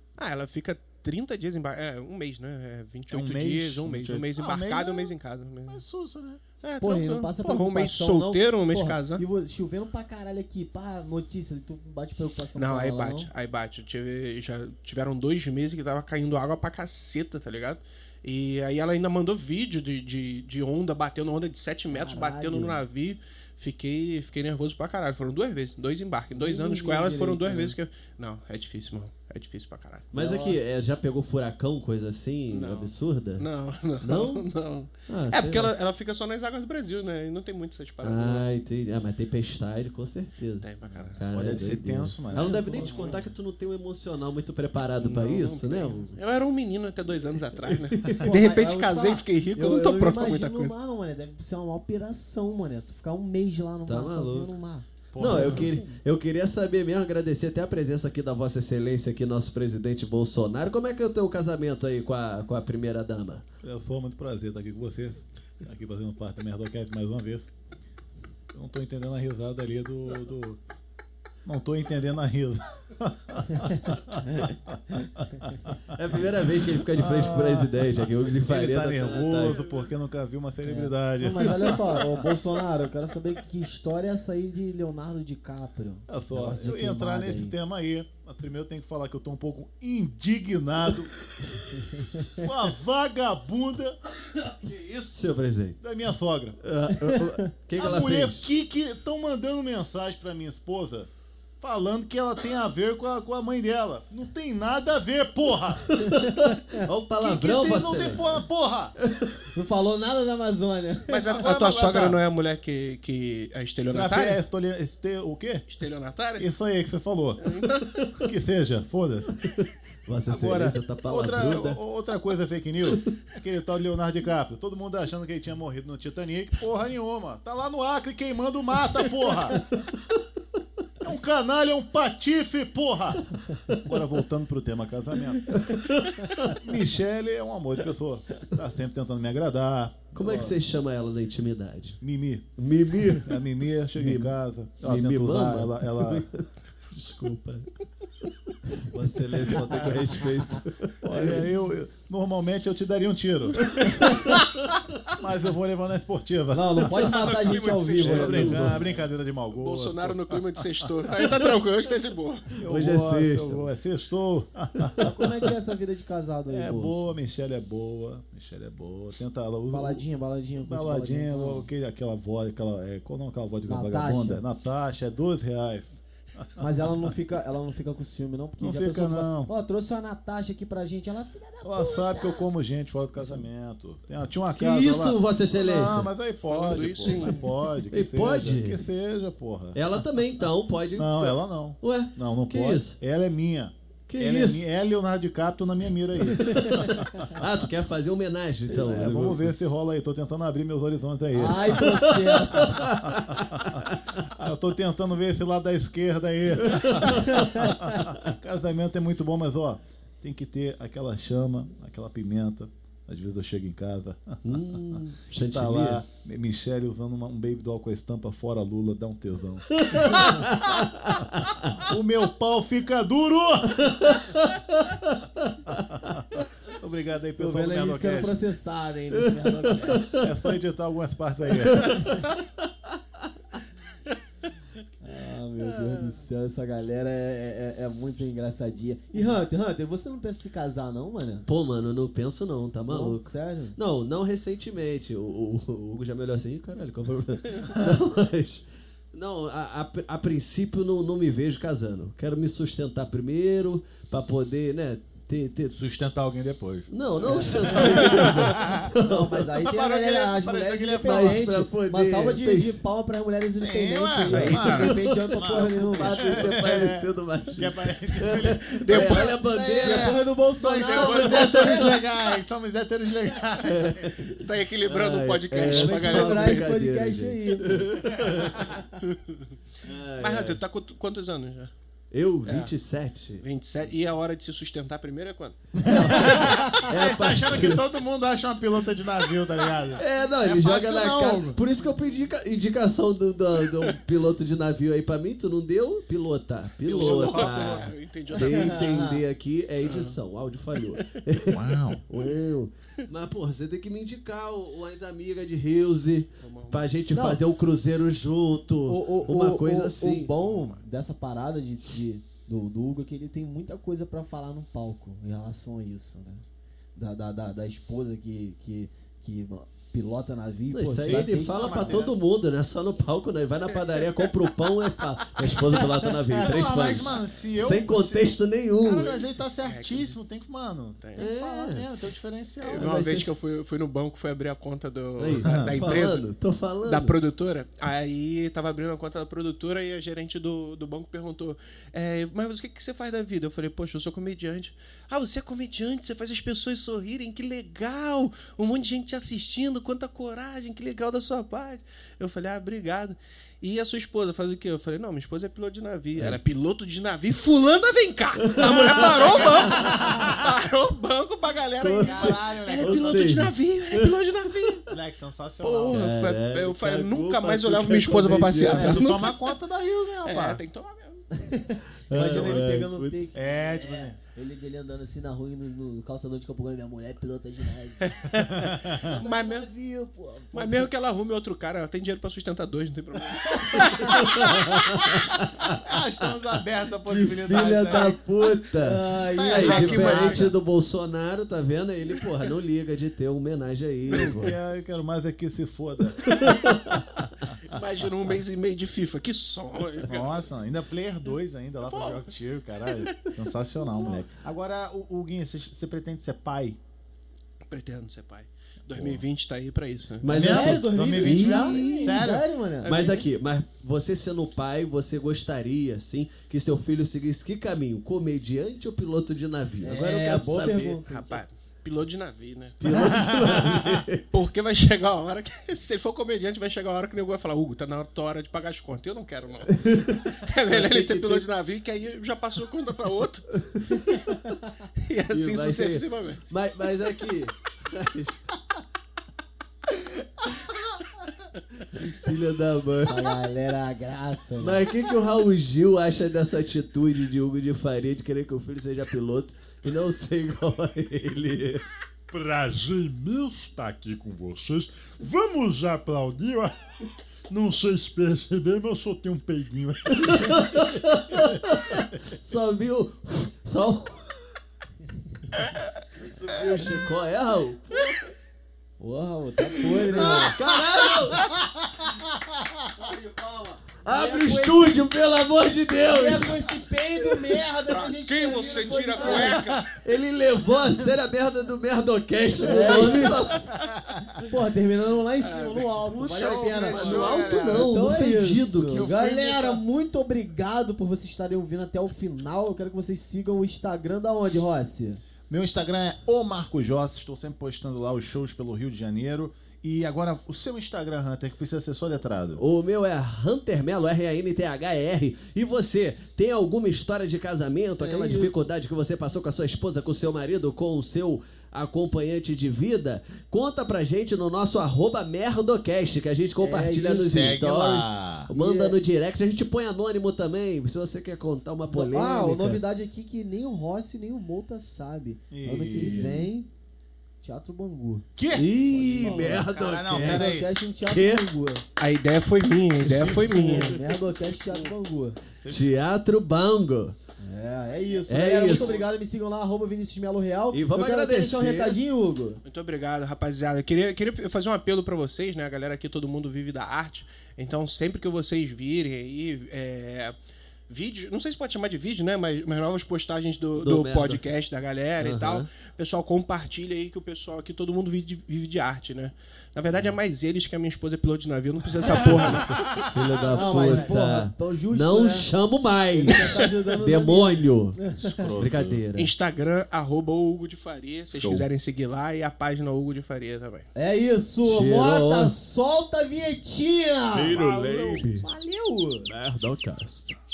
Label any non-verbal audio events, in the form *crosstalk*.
Ah, ela fica 30 dias embarcado. É, um mês, né? É 28 É um mês, dias, um mês. Um mês 28. Ah, mês embarcado, é- um mês em casa. Um mês- Mas sussa, né? Tá É, Porra, e tranquilo. não passa Porra, um preocupação, mês solteiro, não. um mês Porra, casado. E vou- chovendo pra caralho aqui, pá, notícia, tu bate preocupação Não, com aí ela, bate, aí bate. Tive- já tiveram dois meses que tava caindo água pra caceta, tá ligado? E aí ela ainda mandou vídeo de, de, de onda, batendo onda de 7 metros, Caralho. batendo no navio. Fiquei, fiquei nervoso pra caralho. Foram duas vezes, dois embarques. Dois Nem anos com ninguém ela foram direito, duas né? vezes que eu... Não, é difícil, mano. É difícil pra caralho. Mas Não. aqui, é, já pegou furacão, coisa assim, absurda? Não, *laughs* não. Não? não. Ah, é sei porque lá. ela, ela fica só nas águas do Brasil, né? E não tem muito essas paradas. Ah, entendi. Ah, mas tempestade, com certeza. Tem pra caralho. Cara, Pô, deve é ser doideira. tenso, mano. Ela não deve nem te contar que tu não tem um emocional muito preparado pra isso, né? Eu era um menino até dois anos atrás, né? Porra, de repente aí eu casei, falo, fiquei rico, eu, não tô pronto pra muita coisa. Eu imagino o mar, mano, deve ser uma maior operação, mano. Tu ficar um mês lá no Tá mar, só maluco. vendo o mar. não, eu queria, eu queria saber mesmo, agradecer até a presença aqui da Vossa Excelência, aqui, nosso presidente Bolsonaro. Como é que é o teu casamento aí com a, com a primeira dama? É, Foi muito prazer estar aqui com vocês. Aqui fazendo parte da Merdocast mais uma vez. Eu não tô entendendo a risada ali do. do- Não tô entendendo a risa. É a primeira vez que ele fica de frente pro presidente aqui. O Hugo de Ele Faria tá nervoso porque nunca viu uma celebridade. Não, mas olha só, ô, Bolsonaro, eu quero saber que história é essa aí de Leonardo DiCaprio. Olha É só, Negócio de se eu entrar queimada nesse aí. tema aí, mas primeiro eu tenho que falar que eu tô um pouco *laughs* indignado com a vagabunda Isso, seu presidente. da minha sogra. Ah, ah, ah, *laughs* O que, que a ela mulher fez? que estão mandando mensagem pra minha esposa falando que ela tem a ver com a, com a mãe dela. Não tem nada a ver, *laughs* porra! Olha Que o que palavrão, tem- Vossa não tem Excelência. porra, porra! Não falou nada da Amazônia. Mas a, a Vai, tua vai, sogra vai. não é a mulher que, que é estelionatária? Través, tole- este- o quê? Estelionatária? Isso aí que você *laughs* falou. que seja, foda-se. Vossa Agora, Excelência tá palavruda. outra, o- outra coisa fake news, aquele tal de Leonardo DiCaprio. Todo mundo achando que ele tinha morrido no Titanic, porra nenhuma. Tá lá no Acre queimando mata, porra. É um canalha, é um patife, porra. Agora voltando pro tema casamento. Michele é um amor de pessoa. Tá sempre tentando me agradar. Como é que você chama ela na intimidade? Mimi. Mimi. A Mimi chega em casa. Ela Mimi tenta usar, Bamba? ela- ela, Desculpa. Vossa Excelência, falta com respeito. Olha, eu, eu- normalmente eu te daria um tiro. Mas eu vou levar na esportiva. Não, não *laughs* pode Tá matar a gente ao vivo. Tô né, amigo? brincando, ah, brincadeira de mau gosto. Bolsonaro no clima de *laughs* sexto. Aí tá tranquilo, hoje tá de boa. Eu Hoje é gosto, sexta. Eu vou, é sextou. Mas Como é que é essa vida de casado aí, *laughs* É Bolso? boa, Michelle é boa. Michelle é boa. Tenta ela. o- Baladinha, baladinha. curte Baladinha, então. baladinha. aquele- aquela voz, aquela. É, qual não aquela voz de Natasha. vagabunda? Natasha, é dois reais. Mas ela não fica, ela não fica com ciúme, não, porque Não já fica, pensou, fala, não. Ó, trouxe a Natasha aqui pra gente. Ela é filha da Ela sabe que eu como gente fora do casamento. Tem uma- Tinha uma Que casa isso, lá. Vossa Excelência? Não, mas aí Falando pode. isso, pô, hein? mas pode. Que E seja, pode? Que seja, porra. Ela também, então, pode. Não, ela não. Ué? Não, não que pode. isso? Ela é minha. Que ela isso? É minha. Ela e Leonardo DiCaprio na minha mira aí. *laughs* Ah, tu quer fazer homenagem, então. É, vamos ver se rola aí. Tô tentando abrir meus horizontes aí. Ai, processo. Ah, eu tô tentando ver esse lado da esquerda aí. Casamento é muito bom, mas ó, tem que ter aquela chama, aquela pimenta. Às vezes eu chego em casa, Hum, chantilly. *laughs* tá lá, Michele usando uma- um baby doll com a estampa fora Lula, dá um tesão. o meu pau fica duro! Obrigado aí, Tô pessoal do vendo ele sendo Merdocast. processado, hein, nesse Merdocast. É só editar algumas partes aí. *laughs* Ah, meu Deus do céu, essa galera é, é- é muito engraçadinha. E Hunter, Hunter, você não pensa em se casar, não, mano? Pô, mano, eu não penso não, tá maluco? Sério? Não, não recentemente. O, o- o Hugo já melhorou assim, "Ih, caralho, qual é *laughs* o problema? Não, mas- não, a, a- a princípio não, não me vejo casando. Quero me sustentar primeiro, pra poder, né, ter... ter... Sustentar alguém depois. Não, É. não *laughs* sustentar. Não, mas aí tem a Parou que ele- galera, as pareceu mulheres que ele ia falar. independentes. Mas pra poder- Uma salva de, Pense- de palma pras mulheres independentes. ué, né? aí, de repente anda pra porra nenhuma. É. Parecendo machista. Depois- Olha a bandeira. É. Porra do Nós Bolsonaro. *laughs* somos héteros legais, somos héteros legais. Tá equilibrando Ai, o podcast é, Vai pra essa- galera. quebrar esse Brincadeira, podcast aí. Mas, Hunter, tu tá com quantos anos já? Eu, É. 27. 27. E a hora de se sustentar primeiro é quando? É, a Tá achando que partir- todo mundo acha uma pilota de navio, tá ligado? É, não, É ele joga fácil na não, cara. mano. Por isso que eu pedi ca- indicação do, do- do piloto de navio aí pra mim. Tu não deu? Pilota. Pilota. Eu entendi. Dei a entender aqui, é edição. O áudio falhou. Uau. Uau. Mas, porra, você tem que me indicar o, o as amigas de Hilse um pra gente Não. fazer o cruzeiro junto. O- o- uma o- coisa o- assim. O bom dessa parada de, de- do, do Hugo é que ele tem muita coisa pra falar no palco em relação a isso, né? Da, da, da, da esposa que, que, que pilota navio. Não, pô, isso aí sabe? ele Tem- fala na pra matéria. todo mundo, né? Só no palco, né? Vai na padaria, compra o pão e fala. Minha esposa pilota navio, três É, Não, mas, fãs. mano, se eu- Sem contexto nenhum. Cara, mas ele tá certíssimo, tem que, mano, tem que É. falar mesmo, tem o diferencial. Eu vi né? uma Mas vez você- que eu fui, fui no banco, fui abrir a conta do, tá Aí, *laughs* da, tô da empresa, falando, tô falando. da produtora. Aí tava abrindo a conta da produtora e a gerente do, do banco perguntou: é, Mas o que, que você faz da vida? Eu falei: Poxa, eu sou comediante. Ah, você é comediante, você faz as pessoas sorrirem, que legal! Um monte de gente te assistindo, quanta coragem, que legal da sua parte. Eu falei: Ah, obrigado. E a sua esposa faz o quê? Eu falei: Não, minha esposa é piloto de navio. Ela é piloto de navio, fulana, vem cá! A mulher parou o banco! Parou o banco pra galera Ou aí. seja- Caralho, Ela é Ou moleque. piloto de seja- navio, ela é piloto de navio. Moleque, sensacional. Porra, eu falei- Caralho, eu falei, cara, nunca culpa mais é, tu olhava que minha é esposa pra passear. comediante. É, tu *laughs* Nunca- toma conta da Rios, né, É, rapaz? tem que tomar mesmo. Imagina É, ele moleque, pegando um muito- take. É, tipo, né? Ele dele andando assim na rua, no, no calçador de Campo Grande, minha mulher é pilota de *laughs* navio. Mas mesmo, navio, pô. mas mesmo que ela arrume outro cara, ela tem dinheiro pra sustentar dois, não tem problema. Ah, estamos abertos a Que possibilidades. filha né? da puta! Ai, Tá Aí, errado, diferente mano. do Bolsonaro, tá vendo? Ele, porra, não liga de ter uma homenagem aí. *laughs* pô. É, Eu quero mais aqui, se foda. Imagina um mês e meio de FIFA, que sonho. cara. Nossa, ainda Player 2 ainda lá pra jogar contigo, caralho. Sensacional, moleque. Agora, o, o Guinha, você, você pretende ser pai? Pretendo ser pai. 2020 tá aí pra isso, né? Mas é Não, assim, 2020 já? Ih, Sério? Sério, mano? mas aqui, mas você sendo pai, você gostaria, assim, que seu filho seguisse que caminho? Comediante ou piloto de navio? Agora eu quero boa saber. pergunta. Rapaz, piloto de navio, né? Piloto de navio. Porque vai chegar uma hora que, *laughs* se ele for comediante, vai chegar uma hora que o nego vai falar, Hugo, tá na tua hora de pagar as contas. Eu não quero, *laughs* não. É melhor ele ser piloto de navio, que aí já passou conta *laughs* pra outro. E assim E vai ser- sucessivamente. *laughs* Mas, mas aqui. Filha da mãe. A galera, a graça. né? Mas o que, que o Raul Gil acha dessa atitude de Hugo de Faria de querer que o filho seja piloto e não *laughs* ser igual a ele? Prazer imenso estar aqui com vocês. Vamos aplaudir. ó. Não sei se perceberam, mas eu só tenho um peidinho aqui. Só viu. Só. um. o- Subiu o Chicó, é, Raul? Porra, Raul, tá podre, né? Caralho! Abre o estúdio, pelo amor de É Deus! com esse peito merda que a gente Quem você tira a cueca? Ele levou a sério a merda do Merdocast né? do É nome. Pô, terminando lá em cima, no alto. Vale a show, pena, né? mano. No Show. alto galera. não, Então no é fedido. isso. que eu fiz. Galera, muito obrigado por vocês estarem ouvindo até o final. Eu quero que vocês sigam o Instagram da onde, Rossi? Meu Instagram é o Marco Jossa, estou sempre postando lá os shows pelo Rio de Janeiro. E agora, o seu Instagram, Hunter, que precisa ser só letrado. O meu é Hunter Melo, R-A-N-T-H-E-R. E você, tem alguma história de casamento, aquela É isso. dificuldade que você passou com a sua esposa, com o seu marido, com o seu acompanhante de vida? Conta pra gente no nosso arroba merdocast, que a gente compartilha É isso. nos Segue stories. lá. Manda E é- no direct, a gente põe anônimo também, se você quer contar uma polêmica. Ah, uma novidade aqui que nem o Rossi nem o Mouta sabe. Ano que Ih. vem, Teatro Bangu. Que? Ih, Cara, não, pera merdocast. aí. Merdocast em Teatro Quê? Bangu. A ideia foi minha, a ideia foi minha. Merdocast em Teatro Bangu. Teatro Bango. É, é isso. É galera, isso. Muito obrigado. Me sigam lá, arroba Vinícius Melo Real. E vamos Eu quero agradecer. deixar um recadinho, Hugo. Muito obrigado, rapaziada. Eu queria, queria fazer um apelo pra vocês, né? A galera aqui, todo mundo vive da arte. Então, sempre que vocês virem aí. É... Vídeo, não sei se pode chamar de vídeo, né? Mas, mas novas postagens do, Do do merda. podcast da galera Aham. e tal. Pessoal, compartilha aí que o pessoal aqui, todo mundo vive de, vive de arte, né? Na verdade, é mais eles que a minha esposa é piloto de navio, não precisa essa porra, né? Filho da Não, puta. mas, porra, tão justo, não né? chamo mais. Tá *laughs* ajudando os *laughs* Demônio. Brincadeira. Instagram, arroba Hugo de Faria, se vocês Show. quiserem seguir lá, e a página Hugo de Faria também. É isso, Cheirou. Mota, solta a vinhetinha! Cheiro, lei. Valeu! É, Merdocast.